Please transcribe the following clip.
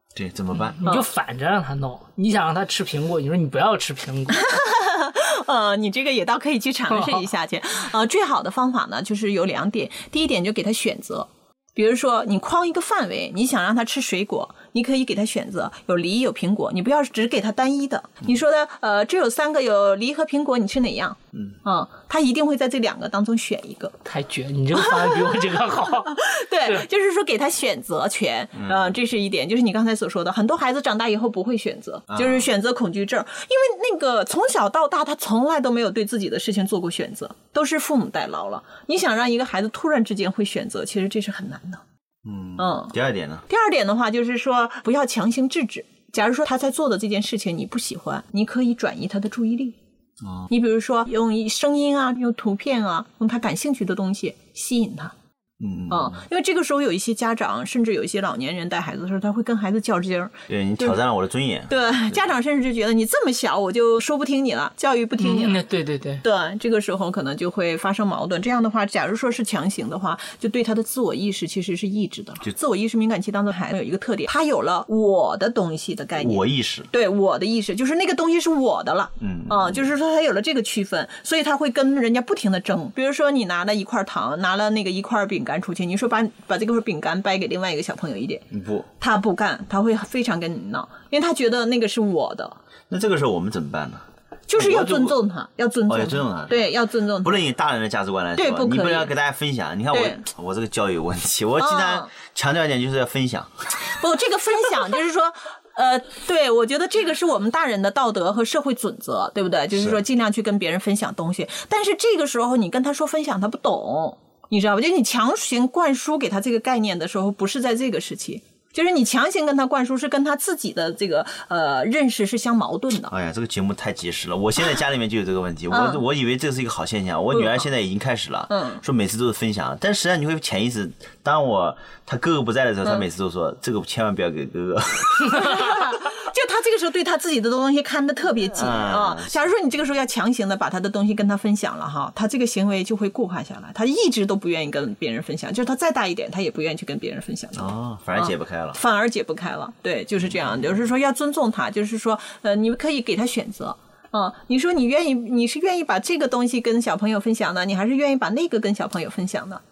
对，怎么办？嗯你就反着让他弄，你想让他吃苹果，你说你不要吃苹果，呃，你这个也倒可以去尝试一下去。 呃，最好的方法呢，就是有两点。第一点就给他选择，比如说你框一个范围，你想让他吃水果，你可以给他选择有梨有苹果，你不要只给他单一的。你说的呃，这有三个，有梨和苹果，你吃哪样？嗯，他一定会在这两个当中选一个。太绝！你这个方案比我这个好。 对，是就是说给他选择权，呃，这是一点，就是你刚才所说的，很多孩子长大以后不会选择，就是选择恐惧症，因为那个从小到大他从来都没有对自己的事情做过选择，都是父母代劳了。你想让一个孩子突然之间会选择，其实这是很难的。嗯嗯第二点呢？第二点的话，就是说不要强行制止。假如说他在做的这件事情你不喜欢，你可以转移他的注意力。哦你比如说用声音啊，用图片啊，用他感兴趣的东西吸引他。嗯嗯，因为这个时候有一些家长，甚至有一些老年人带孩子的时候，他会跟孩子较劲儿。对你挑战了我的尊严。对，家长甚至就觉得你这么小，我就说不听你了，教育不听你了。嗯，对对对，对，这个时候可能就会发生矛盾。这样的话，假如说是强行的话，就对他的自我意识其实是抑制的了就。自我意识敏感期当中，孩子有一个特点，他有了我的东西的概念。我意识，对我的意识，就是那个东西是我的了，嗯啊、就是说他有了这个区分，所以他会跟人家不停的争。比如说你拿了一块糖，拿了那个一块饼干出去，你说把把这块饼干掰给另外一个小朋友一点，不，他不干，他会非常跟你闹，因为他觉得那个是我的，那这个时候我们怎么办呢？就是要尊重他，要尊重哦他，要尊重他对，要尊重他不。论以大人的价值观来说，对不可你以不要给大家分享。你看我对我我这个教育有问题，我经常嗯强调一点就是要分享。不，这个分享就是说，呃，对我觉得这个是我们大人的道德和社会准则，对不对？就是说是尽量去跟别人分享东西，但是这个时候你跟他说分享，他不懂，你知道吧？就是你强行灌输给他这个概念的时候，不是在这个时期。就是你强行跟他灌输，是跟他自己的这个呃认识是相矛盾的。哎呀，这个节目太及时了！我现在家里面就有这个问题，我嗯我以为这是一个好现象，我女儿现在已经开始了，嗯说每次都是分享，但实际上你会潜意识，当我她哥哥不在的时候，嗯她每次都说这个千万不要给哥 哥，就他这个时候对他自己的东西看得特别紧啊、嗯假如说你这个时候要强行的把他的东西跟他分享了哈，他这个行为就会固化下来，他一直都不愿意跟别人分享，就是他再大一点，他也不愿意去跟别人分享的。哦，反而解不开了。反而解不开了，对，就是这样，就是说要尊重他，就是说，呃，你们可以给他选择，嗯，你说你愿意，你是愿意把这个东西跟小朋友分享的，你还是愿意把那个跟小朋友分享的？